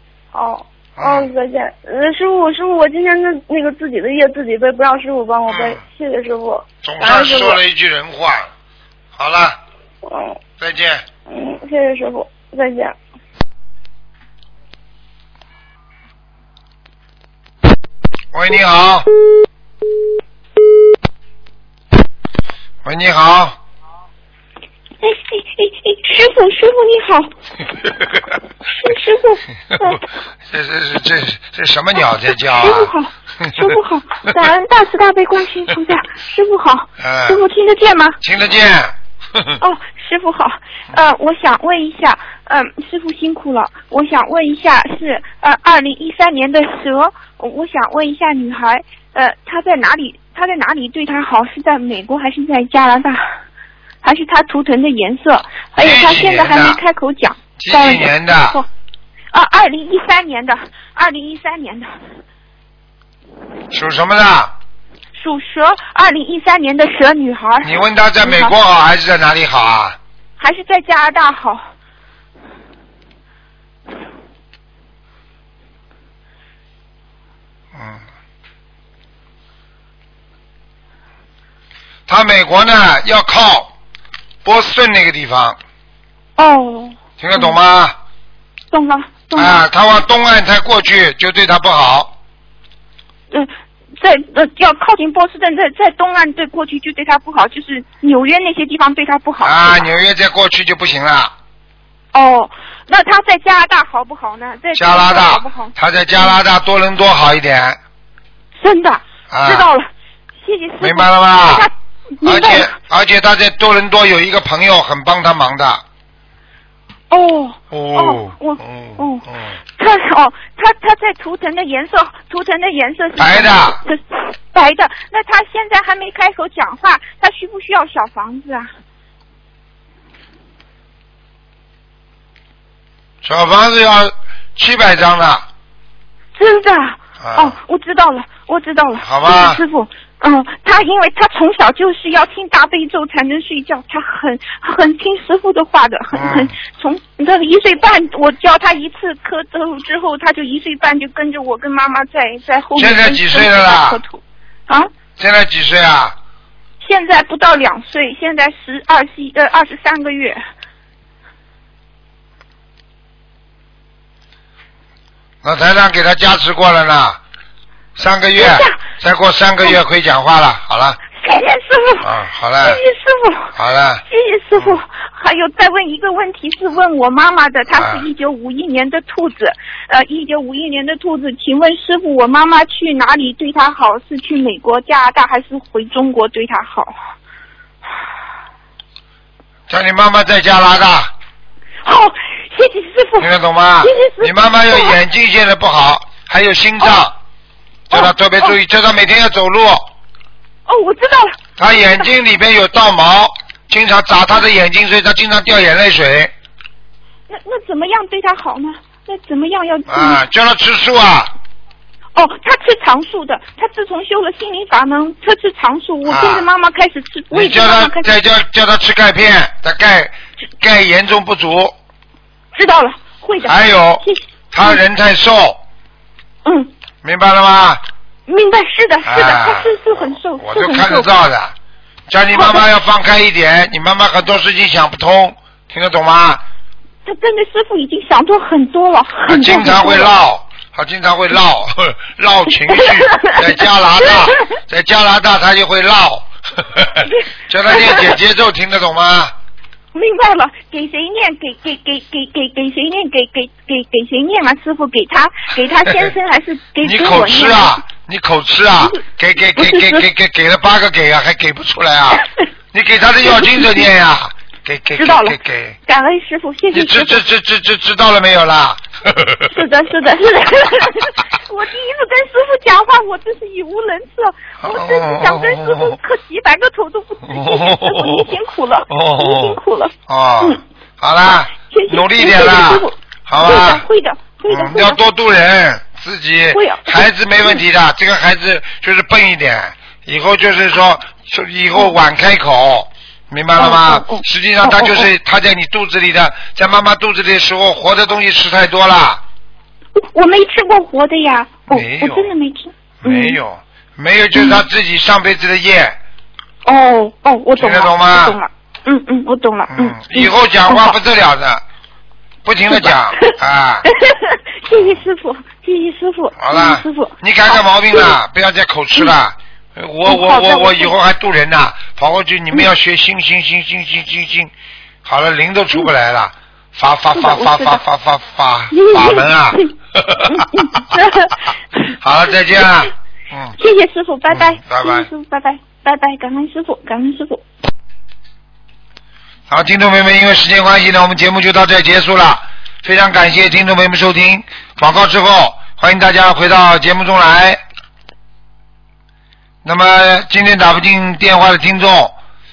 哦，嗯，再见。呃，师傅，师傅，我今天的那个自己的业自己背，不让师傅帮我背嗯，谢谢师傅。总感算恩师说了一句人话。好了，傅。嗯再见。嗯，谢谢师傅，再见。哎喂，你好。喂，你 好。 哎哎哎哎，师傅师傅你好，师傅呃这这是这是这什么鸟在叫啊？师傅好，师傅 好，感恩大慈大悲观世音菩萨，师傅好，嗯师傅听得见吗？听得见。 哦，师傅好，呃，我想问一下，嗯、师傅辛苦了，我想问一下是呃，二零一三年的蛇，我想问一下女孩，呃，她在哪里？她在哪里对她好？是在美国还是在加拿大？还是她图腾的颜色？还有她现在还没开口讲，几稍微几年等的？哦啊，二零一三年的，二零一三年的属什么的？属蛇，二零一三年的蛇女孩。你问他在美女国孩好还是在哪里好啊？还是在加拿大好？嗯，他美国呢要靠波士顿那个地方，哦，听得懂吗？懂了，嗯懂了。啊，他往东岸他过去就对他不好，嗯，在呃要靠近波士顿，在在东岸对过去就对他不好，就是纽约那些地方对他不好。啊，是吧纽约再过去就不行了。哦，那他在加拿大好不好呢？在加拿好不大好，？嗯他在加拿大多伦多好一点，真的，啊知道了，谢谢师傅。明白了吧那他？而明白且了。而且他在多伦多有一个朋友很帮他忙的。哦哦，我嗯哦嗯，他哦，他他在图腾的颜色，图腾的颜色是白的什么，是白的。那他现在还没开口讲话，他需不需要小房子啊？小房子要七百张啊的，真的啊？啊哦，我知道了，我知道了。好吧谢谢师傅。嗯，他因为他从小就是要听大悲咒才能睡觉，他很很听师傅的话的，很嗯很从那个一岁半，我教他一次磕头之后，他就一岁半就跟着我跟妈妈在在后面现跟。在几岁了啦跟着他磕头啊，现在几岁啊？现在不到两岁，现在十二十一呃二十三个月。老台长给他加持过了呢，三个月等一下，再过三个月会讲话了。好了，谢谢师傅。啊，好谢了，谢师傅。好了，谢谢师傅。嗯还有再问一个问题，是问我妈妈的，她啊是一九五一年的兔子，呃，一九五一年的兔子，请问师傅，我妈妈去哪里对她好？是去美国、加拿大，还是回中国对她好？叫你妈妈在加拿大，好、哦谢谢师傅。听得懂吗谢谢师？傅。你妈妈有眼睛现在不好，还有心脏，叫她特别注意，叫她每天要走路。哦，我知道了。她眼睛里边有倒毛，经常眨她的眼睛，所以她经常掉眼泪水。那那怎么样对她好呢？那怎么样要注意啊，叫她吃素啊。哦，他吃常素的，他自从修了心灵法门，他吃常素。我啊跟着妈妈开始吃，我你也跟叫妈她妈开始再叫叫她吃钙片，她钙钙严重不足，知道了，会的。还有谢谢。她人太瘦，嗯，明白了吗？明白，是的，是的，啊他是是很瘦，我是都很看得瘦。到的。叫你妈妈要放开一点，你妈妈很多事情想不通，听得懂吗？他跟着师傅已经想通很多了，他很多经常会很多了。闹，他经常会 闹，闹情绪。在加拿大，在加拿大他就会闹， 叫他念姐姐咒，听得懂吗？明白了，给谁念？给给给给给给谁念？给给给给谁念啊？师傅给他给他先生还是 给你给口我吃念？啊，你口吃啊不是，给给不给是给不是给给给了八个给啊，还给不出 来啊？你给他的要经者念呀、给给给 知道了给给，感恩师傅，谢谢你师知傅。知知知知知道了没有啦？是的，是的，是的。我第一次跟师傅讲话，我真是语无伦次，啊哦我真是想跟师傅磕几百个头都不止。谢谢师傅，您辛苦了，您辛苦了。 哦嗯，好啦谢谢，努力一点谢啦谢师傅，好会吧的，？会的，会的，嗯会要的。多度人，自己会啊孩子没问题的，这个孩子就是笨一点，以后就是说，就以后晚开口，明白了吗哦哦哦？实际上他就是他在你肚子里的，在妈妈肚子里的时候，活的东西吃太多了，我没吃过活的呀，我没有我真的没吃。没有，没有，就是他自己上辈子的业。哦哦，我懂听得了，懂吗我懂了。嗯嗯，我懂了。嗯，以后讲话不得了的，不停的 讲啊。谢谢师傅，谢谢师傅，好谢了谢嗯师傅。，你改改毛病啦，不要再口吃了。呃我嗯我好的我我我知以后还渡人呐，跑过去你们要学心心心心心心心，好了灵都出不来了，法法是法的法我知法道法法 法法门啊！ 好了，再见 了，嗯。谢谢师傅，拜拜嗯，拜拜谢谢师傅，拜拜，拜拜，感恩师傅，感恩师傅。好，听众朋友们，因为时间关系呢，我们节目就到这儿结束了。非常感谢听众朋友们收听广告之后，欢迎大家回到节目中来。那么今天打不进电话的听众